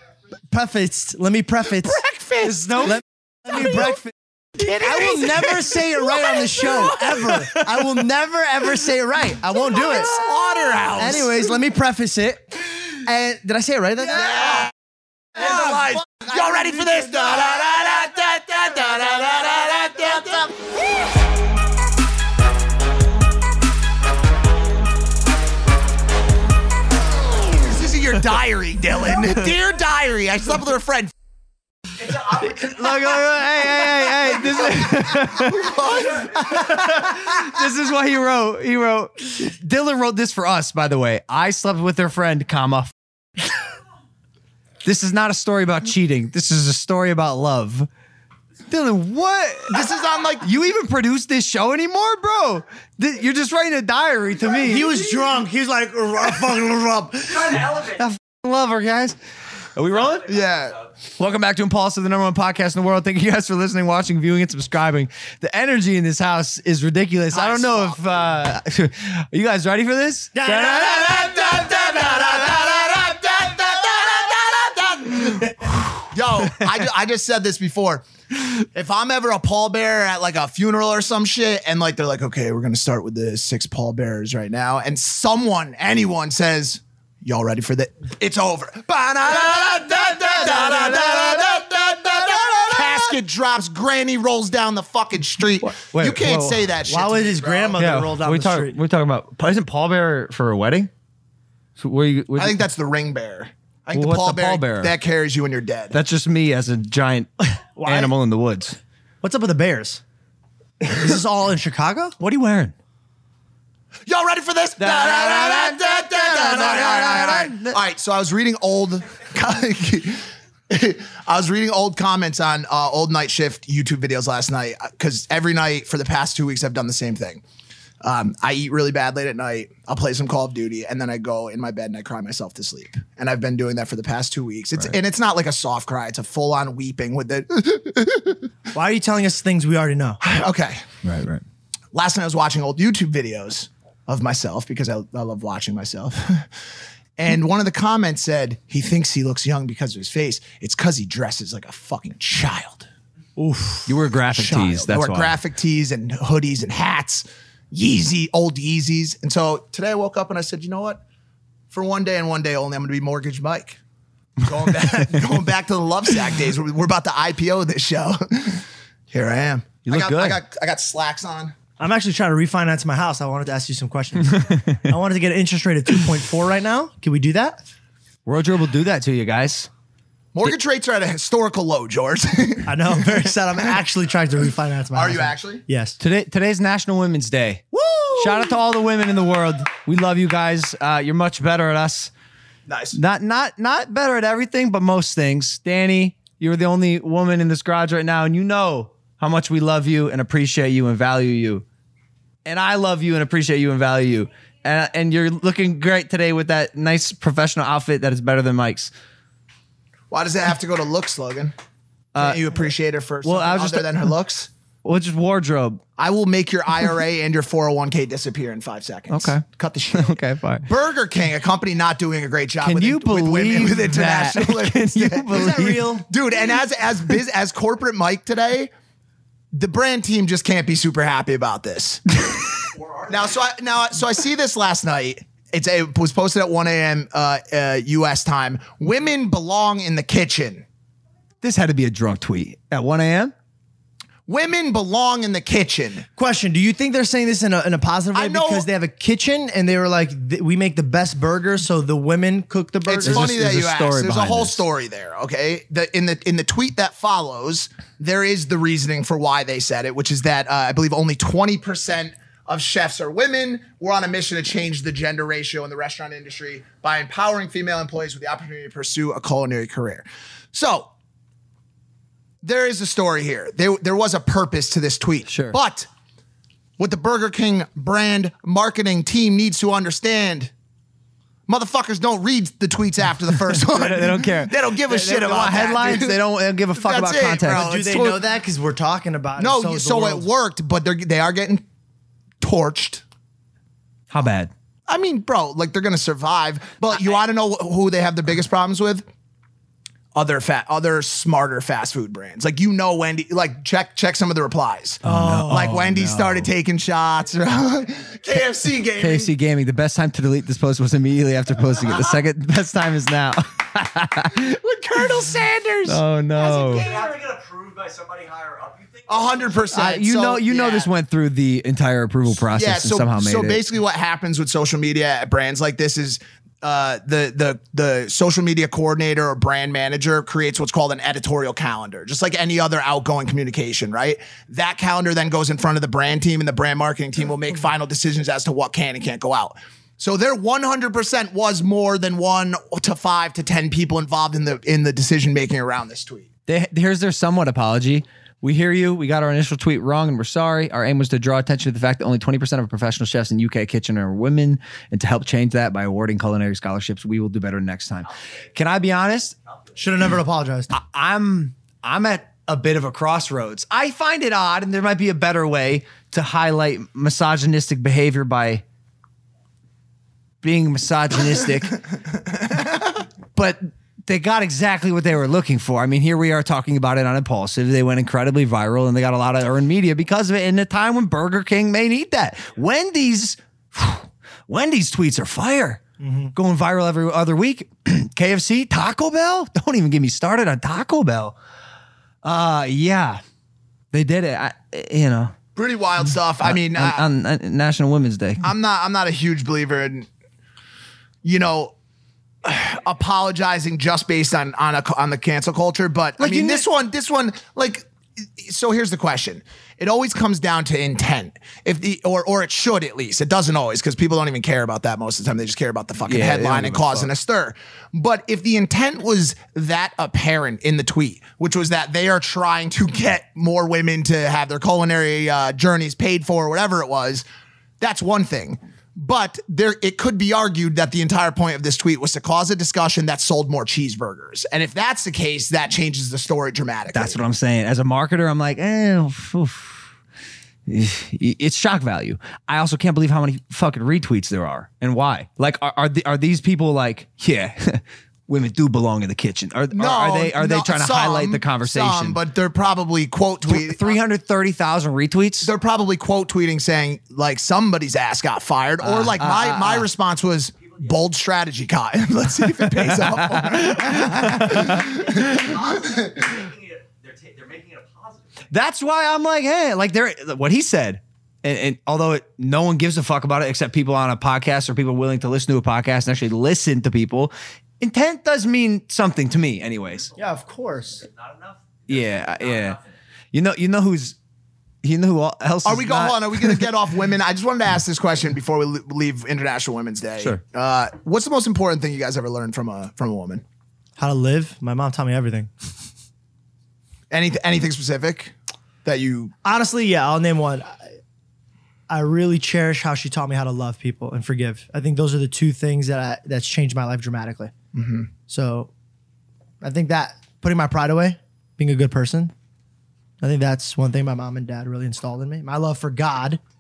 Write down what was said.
Preface. Let me preface. Breakfast. No. Let, let me breakfast. I will never say it right on the show ever. I will never ever say it right. I won't do it. Slaughterhouse. Anyways, let me preface it. And did I say it right? That Yeah. There's the lines. Y'all ready for this? Da, da, da, da, da, da, da, da, da, da, da, da. This is your diary, Dylan. Dear diary, I slept with her friend. Look, look, look, hey, hey, hey, hey. This is, this is what he wrote. He wrote, Dylan wrote this for us, by the way. I slept with her friend, comma. this is not a story about cheating. This is a story about love. Dylan, what? This is on like you even produce this show anymore, bro? Th- you're just writing a diary to me. He was drunk. He was like, "I fucking rub. love her, guys. Are we rolling? Yeah. Welcome back to Impulse, the number one podcast in the world. Thank you guys for listening, watching, viewing, and subscribing. The energy in this house is ridiculous. I don't know if uh, are you guys ready for this. Yo, I, ju- I just said this before. If I'm ever a pallbearer at like a funeral or some shit, and like they're like, okay, we're gonna start with the six pallbearers right now, and someone, anyone says, y'all ready for that? It's over. Casket drops, granny rolls down the fucking street. Wait, you can't whoa. say that shit. Why to would me, his bro. grandmother Yeah, roll down we the talk- street? We're talking about isn't pallbearer for a wedding? So where you? where I you- think that's the ring bearer. I think Well, the what's the pallbearer pallbearer? that carries you when you're dead. that's just me as a giant animal in the woods. What's up with the Bears? Is this all in Chicago? What are you wearing? Y'all ready for this? All right, so I was reading old. I was reading old comments on uh, old night shift YouTube videos last night because every night for the past two weeks I've done the same thing. Um, I eat really bad late at night. I'll play some Call of Duty and then I go in my bed and I cry myself to sleep. And I've been doing that for the past two weeks. It's and it's not like a soft cry; it's a full on weeping with the. Why are you telling us things we already know? okay, Right, right. last night I was watching old YouTube videos of myself because I, I love watching myself. and one of the comments said, he thinks he looks young because of his face. It's because he dresses like a fucking child. You wear graphic Child. tees. I That's wore why. graphic tees and hoodies and hats, Yeezy, old Yeezys. And so today I woke up and I said, you know what? For one day and one day only, I'm going to be Mortgage Mike. Going back, going back to the love sack days. We're, we're about to IPO this show. Here I am. You look I got, I good. got, I got slacks on. I'm actually trying to refinance my house. I wanted to ask you some questions. I wanted to get an interest rate of 2.4 right now. Can we do that? Roger will do that to you guys. Mortgage rates are at a historical low, George. I know. I'm very sad. I'm actually trying to refinance my are house. you actually? Yes. Today, today's National Women's Day. Woo! Shout out to all the women in the world. We love you guys. Uh, you're much better at us. Nice. Not, not, not better at everything, but most things. Danny, you're the only woman in this garage right now, and you know how much we love you and appreciate you and value you. And I love you and appreciate you and value you. And, and you're looking great today with that nice professional outfit that is better than Mike's. Why does it have to go to looks, Logan? Can't you appreciate her for Uh, well, I was something just- other than her looks? Well, it's just wardrobe. I will make your IRA and your 401k disappear in five seconds. Okay. Cut the shit. Okay, fine. Burger King, a company not doing a great job Can with, you with women believe with that? international Can you women. believe- real? Dude, and as as biz, as corporate Mike today, the brand team just can't be super happy about this. now, so I now so I see this last night. It's a, it was posted at 1 a.m. Uh, uh, U.S. time. Women belong in the kitchen. This had to be a drunk tweet at 1 a.m. Women belong in the kitchen. Question: Do you think they're saying this in a, in a positive I way know- because they have a kitchen and they were like, th- "We make the best burgers, so the women cook the burgers." It's funny there's that a you asked. story There's a behind whole this. story there. Okay, the, in the in the tweet that follows, there is the reasoning for why they said it, which is that uh, I believe only 20 percent of chefs are women. We're on a mission to change the gender ratio in the restaurant industry by empowering female employees with the opportunity to pursue a culinary career. So there is a story here. There, there was a purpose to this tweet. Sure. But what the Burger King brand marketing team needs to understand. Motherfuckers don't read the tweets after the first one. They don't care. They don't give a They- shit they about want that, headlines. dude. They don't, they don't give a fuck That's about it, context. bro. Do it's they totally- know that? Because we're talking about No, it. so, is the it world. worked, but they're they are getting torched. How bad? I mean, bro, like they're gonna survive. But you want to know wh- who they have the biggest problems with? Other fat, other smarter fast food brands. Like you know, Wendy. Like check check some of the replies. Oh, like Wendy started taking shots. KFC game. KFC Gaming, the best time to delete this post was immediately after posting it. The second best time is now. with Colonel Sanders. Oh no. How to get approved by somebody higher up? You think A hundred I- percent. you So, know you know yeah. this went through the entire approval process Yeah. and So somehow made so it. basically, what happens with social media at brands like this is. Uh, the the the social media coordinator or brand manager creates what's called an editorial calendar, just like any other outgoing communication, right? That calendar then goes in front of the brand team, and the brand marketing team will make final decisions as to what can and can't go out. So there 100% was more than one to five to ten people involved in the in the decision making around this tweet. they, here's their somewhat apology. We hear you. We got our initial tweet wrong and we're sorry. Our aim was to draw attention to the fact that only 20% of professional chefs in UK kitchen are women and to help change that by awarding culinary scholarships. We will do better next time. Can I be honest? Should have never apologized. I'm I'm at a bit of a crossroads. I find it odd and there might be a better way to highlight misogynistic behavior by being misogynistic. but they got exactly what they were looking for. I mean, here we are talking about it on Impulsive. They went incredibly viral and they got a lot of earned media because of it in a time when Burger King may need that. Wendy's Wendy's tweets are fire. Mm-hmm. Going viral every other week. KFC, Taco Bell. Don't even get me started on Taco Bell. Uh yeah. They did it. I, you know, Pretty wild Mm. stuff. I mean, uh, I- on, on National Women's Day. I'm not I'm not a huge believer in you know apologizing just based on on a, on the cancel culture, but Like, I you mean kn- this one this one like so here's the question. It always comes down to intent. If the or or it should at least. It doesn't always cuz people don't even care about that most of the time. They just care about the fucking Yeah, they don't headline give and a causing a stir. But if the intent was that apparent in the tweet, which was that they are trying to get more women to have their culinary uh, journeys paid for, or whatever it was, that's one thing. But there, it could be argued that the entire point of this tweet was to cause a discussion that sold more cheeseburgers. And if that's the case, that changes the story dramatically. That's what I'm saying. As a marketer, I'm like, eh, oof. it's shock value. I also can't believe how many fucking retweets there are and why. Like, are are, the, are these people like, yeah, women do belong in the kitchen? Are, No, are, are they are they no, trying to some- highlight the conversation? some, but they're probably quote tweet three hundred thirty thousand retweets. uh, they're probably quote tweeting saying like somebody's ass got fired, or Uh, like my my response was bold strategy, Cotton. Let's see if it pays off. they're making it? They're, ta- they're making it a positive. That's why I'm like, hey, like there, what he said. And, and although it, no one gives a fuck about it except people on a podcast or people willing to listen to a podcast and actually listen to people, intent does mean something to me, anyways. yeah, of course. Not enough. Yeah, yeah. You know, you know who's, you know who else? Are is we going? not- Hold on. Are we going to get off women? I just wanted to ask this question before we le- leave International Women's Day. Sure. Uh, what's the most important thing you guys ever learned from a from a woman? How to live? My mom taught me everything. Any anything specific that you? Honestly, yeah, I'll name one. I, I really cherish how she taught me how to love people and forgive. I think those are the two things that I, that's changed my life dramatically. Mm-hmm. So, I think that putting my pride away, being a good person, I think that's one thing my mom and dad really installed in me. My love for God.